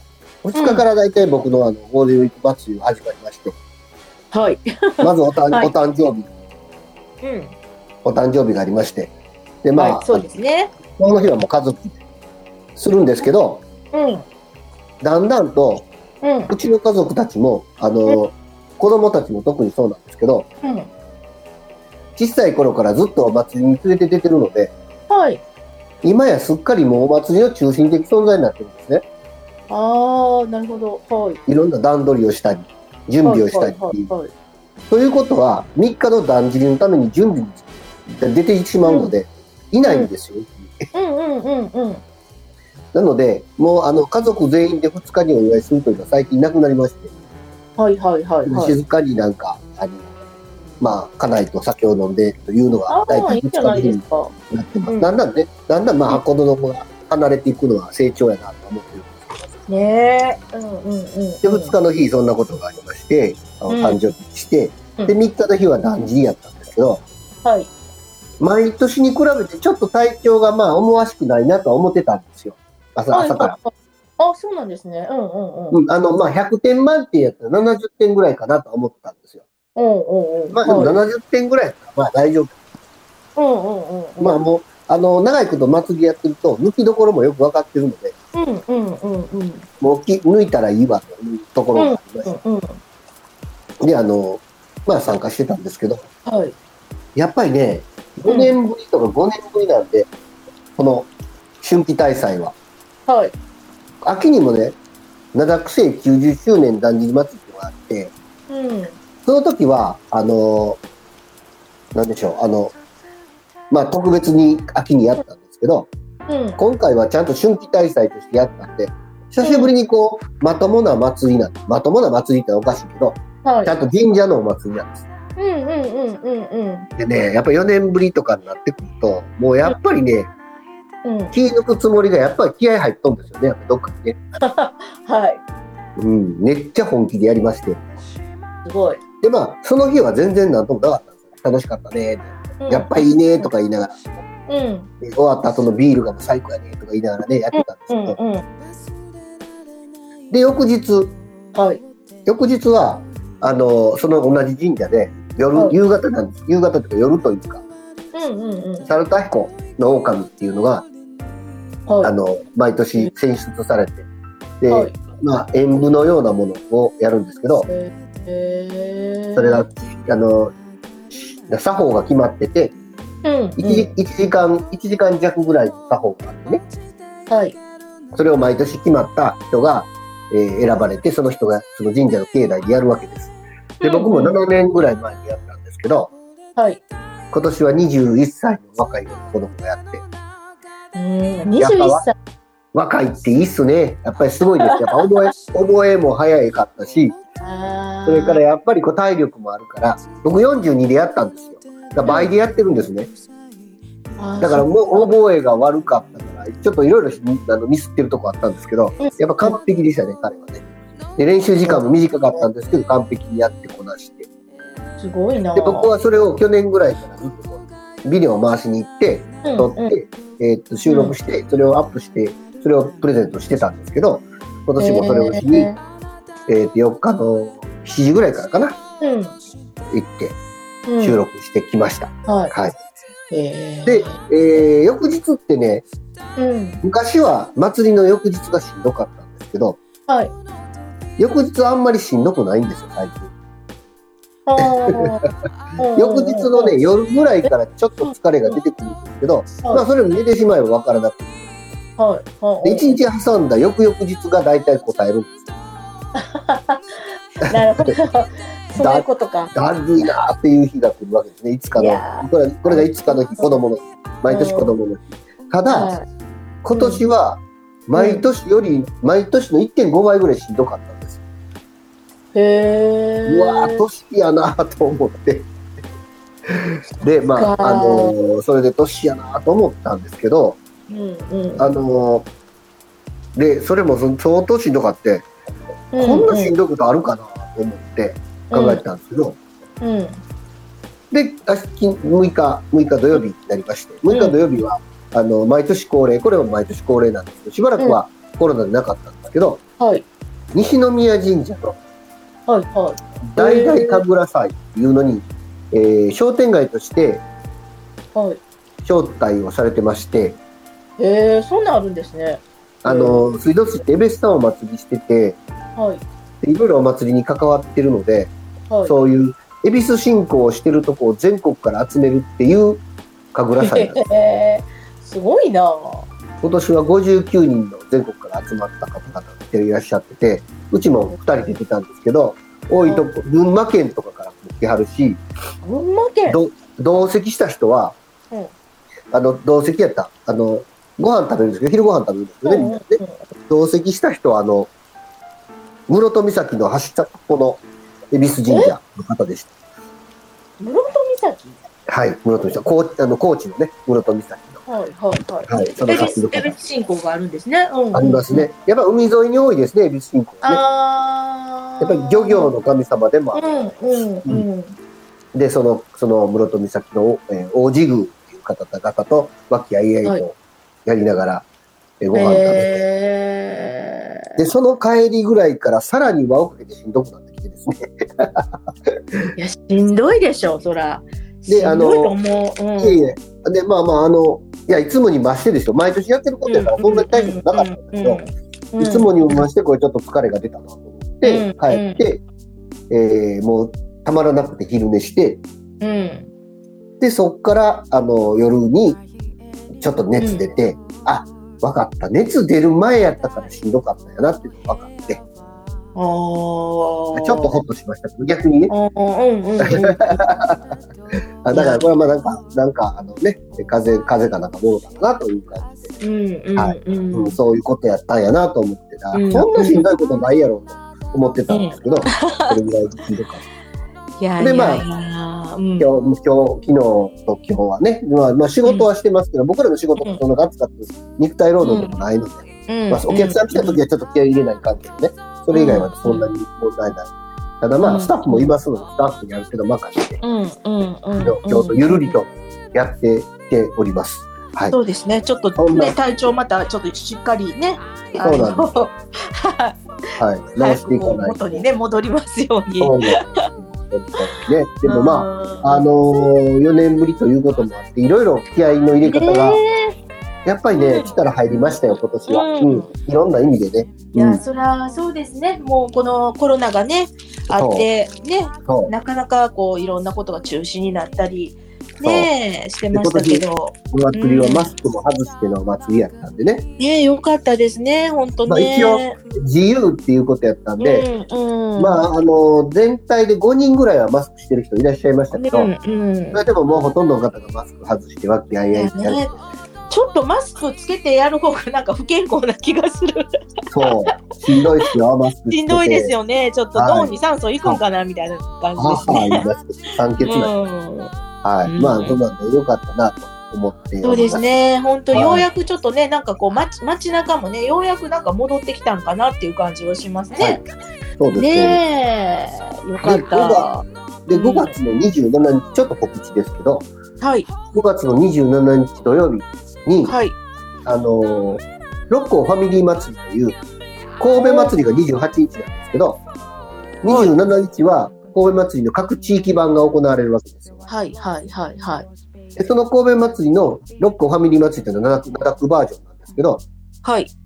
2日からだいたい僕のあのゴールデンウィークバツが始まりま して、はい。まずおたん、はいお誕生日、うん。お誕生日がありまして、で、まあ、はい、そうですね。この日はもう家族でするんですけど、うん。だんだんと、うん。うちの家族たちも、あの、子供たちも特にそうなんですけど、うん。小さい頃からずっとお祭りに連れて出てるので、はい。今やすっかりもうお祭りの中心的存在になってるんですね。ああ、なるほど。はい。いろんな段取りをしたり、準備をしたりはいはいはい。ということは、3日の断食のために準備に出てしまうので、いないんですよ。うんうんうんうん。なので、もうあの家族全員で2日にお祝いするというのは最近なくなりまして、はいはいはいはい。静かになんか、あの、まあ、家内と酒を飲んでというのがあ大あ、体いいん2じゃな日いぶりでにすか。なってます。うんだんだんね、だんだんまあ、子供が離れていくのは成長やなと思ってる。ねえ。うんうんうん。で、2日の日、そんなことがありまして、あのうん誕生日して、うんで、3日の日は断食やったんですけど、はい。毎年に比べてちょっと体調がまあ、思わしくないなとは思ってたんですよ。朝、はい朝から。。あ、そうなんですね。うんうんうん。うんうん、あの、まあ、100点満点やったら70点ぐらいかなとは思ってたんですよ。うんうん。まあ、でもはい70点ぐらいやったらまあ、大丈夫。うんうんうん。まあもう、あの、長いこと祭りやってると、抜きどころもよく分かってるので、うんうんうんうん。もうき抜いたらいいわというところがありましうんうん。た。で、あの、まあ参加してたんですけど、はい。やっぱりね、5年ぶりとか5年ぶりなんで、この春季大祭は、はい。秋にもね、灘くせ90周年断食祭りがあって、うん。その時は、あの、なんでしょう、あの、まあ特別に秋にやったんですけど、うん。今回はちゃんと春季大祭としてやったんで、久しぶりにこう、まともな祭りなんです。まともな祭りってのはおかしいけど、はいちゃ。んと神社のお祭りなんです。うんうんうんうんうん。でね、やっぱ4年ぶりとかになってくると、もうやっぱりね、うん。気抜くつもりがやっぱり気合入っとんですよね、やっぱどっかにね。はい。うん、めっちゃ本気でやりまして。すごい。で、まあ、その日は全然なんともなかったんですよ。楽しかったね、うんやっぱいいねとか言いながら、うん。で終わった後のビールがもう最高やねとか言いながらね、やってたんですけうど、んうん。で、翌日、はい。翌日はあのその同じ神社で夜、はい夕方なんです夕方というか夜というかうんうんうん。猿田彦の狼っていうのが、あはの毎年選出されてい。で、はい。まあ、演舞のようなものをやるんですけどへーそれが。あの作法が決まっててうん。 1時,、う一時間1時間弱ぐらいの作法があってねん。はい。それを毎年決まった人が、えー選ばれてその人がその神社の境内でやるわけです。で僕もうん7年ぐらい前にやったんですけど、はい。今年は21歳の若い男の子がやって、うん。二やっ十ぱ一わ歳。若いっていいっすね。やっぱりすごいです。やっぱ覚え、 覚えも早いかったし、あそーれから。やっぱりこう体力もあるから、僕42でやったんですよ。だから倍でやってるんですね。だからう。もう覚えが悪かったから、ちょっといろいろあのミスってるとこあったんですけど、やっぱ完璧でしたね、彼はね。で、練習時間も短かったんですけど、完璧にやってこなして。すごいな。で、僕はそれを去年ぐらいからずっとこうビデオを回しに行って、うん撮っうんて、えーっと収録して、それをアップして、それをプレゼントしてたんですけど、今年もそれをしに、へえーっと4日の7時ぐらいからかな、ー行ってうん。うん収。録してきました。はい。はい。へーで、えー翌日ってね、うん。昔は祭りの翌日がしんどかったんですけど、 はい。翌日あんまりしんどくないんですよ、最近。あー翌日のね、。夜ぐらいからちょっと疲れが出てくるんですけど、うんまあそれも寝てしまえばわからなくて、はい。はい。で1日挟んだ翌々日が大体答えるんです。なるほど。 そういうことか。だるいなーっていう日が来るわけですね、いつかいのや。これこれがいつかの日、子供の日、毎年子供の日。ただ、はい今年は毎年より、毎年の1.5倍ぐらいしんどかったんですよ。へえ。うわー、年やなと思って。で、まそっかあ、あのーそれで年やなと思ったんですけど、うんうん。あのーで、それもその相当しんどかって、こんなしんどいことあるかなと思って考えてたんですけど、うんうん。で、あ金6日、6日土曜日になりまして、6日土曜日は、あの、毎年恒例、これは毎年恒例なんですけど、しばらくはコロナでなかったんですけど、はい西宮神社のはいはい。大々神楽祭っていうのに、えー商店街としてはい。招待をされてまして、へえ、そんなんあるんですね。あの、水道水ってエベスタをお祭りしてて、はいでいろいろお祭りに関わってるので、はい。そういう、恵比寿信仰をしてるとこを全国から集めるっていう神楽祭なん です。へえ、すごいな。今年は59人の全国から集まった方々がいらっしゃってて、うちも2人出てたんですけど、多いとこ、群馬県とかからも来はるし、群馬県。ど同席した人は、うんあの、同席やった、あの、ご飯食べるんですけど、昼ご飯食べるんですよね、みんなで。同席した人は、あの、室戸岬の走ったとこの恵比寿神社の方でした。室戸岬。はい、室戸岬、高知あの高知のね、室戸岬の。はいはいははい。い、そエのビ活ス動エ家ビス信仰があるんですね。うんうんあります。ね。やっぱ海沿いに多いですね、恵比寿信仰はね。ああ。やっぱり漁業の神様でもある、うんうんうん。でそのその室戸岬の、えー、王子宮っていう方々と和気あいあいはとやりながら、えーご飯食べて、へでその帰りぐらいからさらに輪をかけてしんどくなってきてですね、え。いや、しんどいでしょ、そら。であのしんどいと思う。うんいえいえでまあまああのいやいつもに増してでしょ毎年やってることやからそんなに大したことなかったんだけど、うんうんうんうんいつもにも増してこれちょっと疲れが出たなと思って、うん帰って、えーもうたまらなくて昼寝してうん。で、そっから、あの、夜に、ちょっと熱出て、あ、わかった。熱出る前やったからしんどかったんやなっていうのが分かって、ちああ。ちょょっとほっとしましたけど、逆にね。うんうんうん。あだから、これはまあなんか、なんか、あのね、風邪、風邪かなんかものだったなという感じで、うんううんん、。そういうことやったんやなと思ってた、うんそんなしんどいことないやろうと思ってたんですけど、これぐらいしんどかった。いやでまあああ。 うん。今日、今日、昨日と今日はね、まあ、まあ仕事はしてますけど、僕らの仕事もそんなガツガツ肉体労働でもないので、まあ、お客さん来た時はちょっと気合い入れない関係でね、それ以外はそんなに問題ない。ただまうあ、んスタッフもいますので、スタッフにやるけど任せて、うんうんうん。今日とゆるりとやってきております。はい。そうですね。ちょっとね体調またちょっとしっかりね。そうなんですす。はい。はい。直早してくいこかうないと。元にね戻りますように。そうなんですね。でもまあ、あののー、4年ぶりということもあって、いろいろ気合いの入れ方が、やっぱりね、力入りましたよ、今年は。ううんん。いろんな意味でね。いうやん。そらそうですね。もうこのコロナがねあってねそう。なかなかこういろんなことが中止になったりねしてましたけど。お祭りはマスクも外してのお祭りやったんでね。ね良かったですね本当ね。まあ一応自由っていうことやったんで、うんうん。まあ、あの全体で5人ぐらいはマスクしてる人いらっしゃいましたけど、うんうんそ。れでももうほとんどの方がマスク外してわきあいあいってやる、ねちょっとマスクつけてやる方がなんか不健康な気がする。 そうしんどいですよマスクつけてしんどいですよね。ちょっとはい脳に酸素いくんかなみたいな感じです母ね。言いますけど酸欠なんで、うはい、うんまあそんなんでよかったなと思っておりまん、すそうですね、本当、はいようやくちょっとね、なんかこう街、街中もね、ようやくなんか戻ってきたんかなっていう感じはしますはねい。そうですねねえ、よかった。で5月の27日ちょっと告知ですけどはい、 5月の27日土曜日に、はい、あのー六甲ファミリー祭りという神戸祭りが28日なんですけど27日は神戸祭りの各地域版が行われるわけですよはい、はい、はい、はい、でその神戸祭りの六甲ファミリー祭りというのは7区バージョンなんですけどはい、